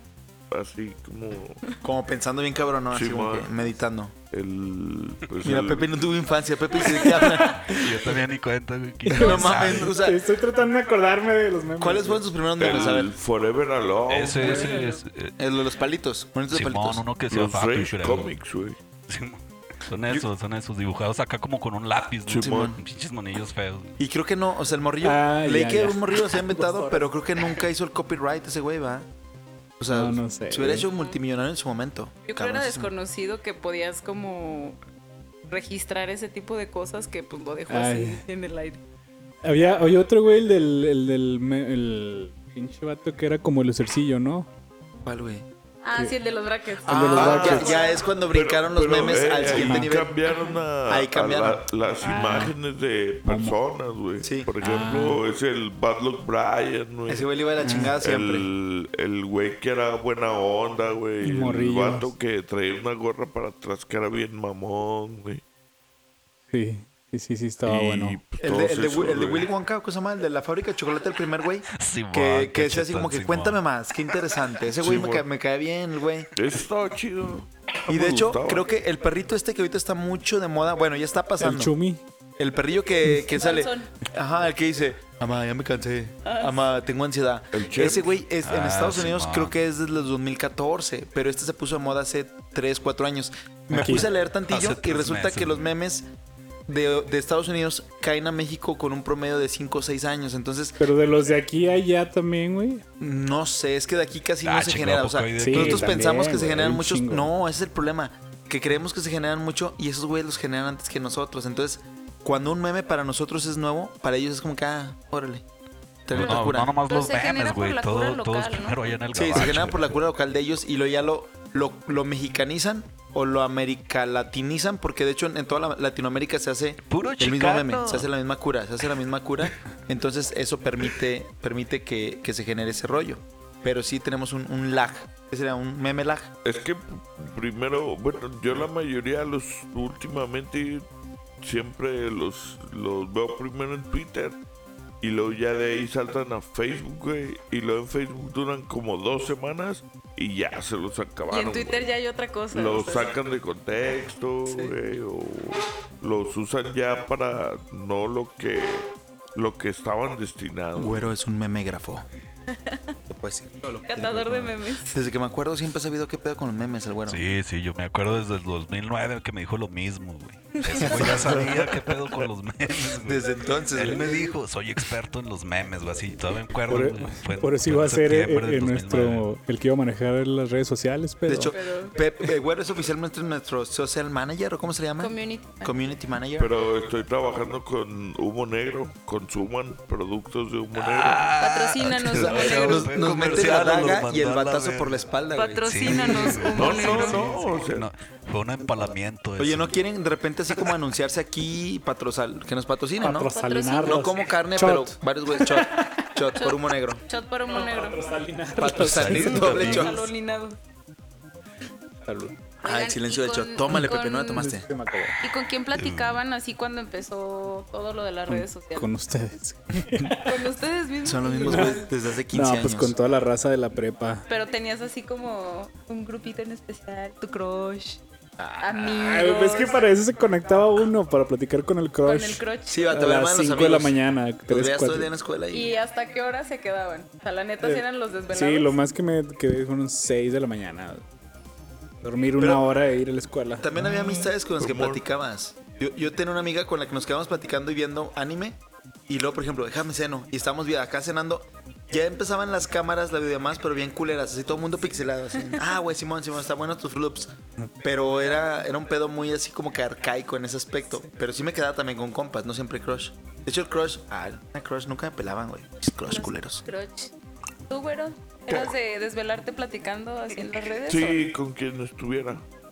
así como Como pensando bien cabrón, ¿no? Así Sí, como que meditando. El... Pues Mira, el- Pepe no tuvo infancia. Pepe se habla. Y yo también ni cuenta, güey. No mames, o sea... Estoy tratando de acordarme de los memes. ¿Cuáles fueron sus primeros memes? A ver. el Forever Alone. Ese, ese es. eh, El de los palitos. Simón, palitos. uno que se llama Los Rage Shredder. Comics, güey. Son esos, son esos dibujados acá como con un lápiz, ¿no? Simón. Pinches monillos feos. Y creo que no, o sea, el morrillo. Ah, leí ya, que ya. un morrillo se ha inventado, pero creo que nunca hizo el copyright ese güey, ¿va? O sea, No, no sé, se hubiera hecho multimillonario en su momento. Yo creo que era desconocido que podías como registrar ese tipo de cosas que pues lo dejó Ay. así en el aire. Había, había otro güey, el del, el del el pinche vato que era como el lucercillo, ¿no? ¿Cuál, güey? Ah, sí, el de los brackets. El de los Ah, ya, brackets. ya es cuando brincaron los Pero, memes eh, al siguiente ahí nivel. cambiaron a, Ahí a cambiaron. la- las imágenes de personas, güey. Sí. Por ejemplo, es el Bad Luck Brian, güey. Ese güey le iba de la chingada siempre. El, el güey que era buena onda, güey. Y El vato que traía una gorra para atrás que era bien mamón, güey. Sí, sí, sí, sí, estaba Y, bueno. pues, El de, el, de, esos, el de. Willy Wonka, ¿cómo se llama? El de la fábrica de chocolate, el primer güey. Simón, Que, que decía así como que cuéntame más, qué interesante. Ese güey me, Simón. ca- me cae bien, el güey. Ese estaba chido. Y de hecho, gustaba. creo que el perrito este que ahorita está mucho de moda, bueno, ya está El pasando. Chumi. El perrillo que, que sale. Ajá, el que dice, Amá, ya me cansé. Amá, tengo ansiedad. El. Ese güey es, en Ah, Estados Unidos creo que es desde los 2014, pero este se puso de moda hace 3, 4 años. Me Aquí. puse a leer tantillo Hace y resulta meses, que los memes de, de Estados Unidos caen a México con un promedio de 5 o 6 años. Entonces, Pero de los de aquí a allá también, güey. no sé, es que de aquí casi no Ah, se chinga, genera. ¿a O sea, Sí, nosotros también, pensamos que se generan muchos. chingo. No, ese es el problema. Que creemos que se generan mucho y esos güeyes los generan antes que nosotros. Entonces, cuando un meme para nosotros es nuevo, para ellos es como que, ah, órale. Te lo No, cura. no nomás Pero los se genera memes, por güey. la Todo, cura todo es local, ¿no? primero allá en el Sí, se gabacho, genera por la cura local de ellos y lo ya lo, lo, lo mexicanizan o lo americalatinizan, porque de hecho en toda la- Latinoamérica se hace Puro el mismo meme, se hace la misma cura, se hace la misma cura. Entonces eso permite, permite que, que se genere ese rollo. Pero sí tenemos un, un lag. ¿Qué sería? Un meme lag. Es que primero, bueno, yo la mayoría los últimamente siempre los, los veo primero en Twitter y luego ya de ahí saltan a Facebook, güey, y luego en Facebook duran como dos semanas y ya se los Y acabaron. en Twitter güey. ya hay otra cosa. Los o sea, sacan de contexto, güey, o los usan ya para no lo que lo que estaban destinados. Güero es un memégrafo. Pues sí. Catador de memes. Desde que me acuerdo siempre he sabido qué pedo con los memes, el güero. Sí, sí, yo me acuerdo desde el 2009 que me dijo lo mismo, güey. Ese güey ya sabía qué pedo con los memes, güey. Desde entonces, Él güey. me dijo, soy experto en los memes, güey, así, todavía me acuerdo. Por, güey, fue- por eso iba a ser eh, septiembre del eh, 2009. nuestro, el que iba a manejar las redes sociales, pero... De hecho, Pero- Pep, eh, güero es oficialmente nuestro social manager, ¿o cómo se le llama? Community. Community manager. Pero estoy trabajando con humo negro, consuman productos de humo negro. Ah, Patrocínanos, nos, nos mete la daga y el batazo por la espalda, güey. Patrocínanos, Sí. No, no, no, o sea, No, fue un empalamiento. Oye, eso. ¿no quieren de repente así como anunciarse aquí patrozal, que nos patrocinen, no? No como carne, Shot. pero varios güeyes shot. Shot por humo negro. Shot por humo negro. Patrocinir doble shot. Salolinado. Ah, el silencio del con- shot. Tómale, con- Pepe, no la tomaste. ¿Y con quién platicaban así cuando empezó todo lo de las redes sociales? Con ustedes. Con ustedes mismos. Son los mismos güeyes desde hace 15 No, años. pues con toda la raza de la prepa. Pero tenías así como un grupito en especial, tu crush, Ay, amigos. pues es que para eso se conectaba uno, para platicar con el crush. Con el crush. Sí, va, a te las los 5 de la mañana, Los 3, veías todo el 4. día en la escuela y... ¿Y hasta qué hora se quedaban? O sea, la neta, ¿sí eran los desvelados? Sí, lo más que me quedé fueron 6 de la mañana. Dormir una Pero- hora e ir a la escuela. También había amistades con las que platicabas. Yo, yo tenía una amiga con la que nos quedamos platicando y viendo anime. Y luego, por ejemplo, déjame ceno. Y estábamos bien acá cenando. Ya empezaban las cámaras, la videomás, pero bien culeras. Así todo el mundo pixelado. Así. Ah, güey, Simón, Simón, está bueno tus flups. Pero era, era un pedo muy así como que arcaico en ese aspecto. Pero sí me quedaba también con compas, no siempre crush. De hecho, el crush, ah, el crush nunca me pelaban, güey. Crush culeros. Crush. ¿Tú, güero? ¿Eras de desvelarte platicando así en las redes? sí, con quien estuviera.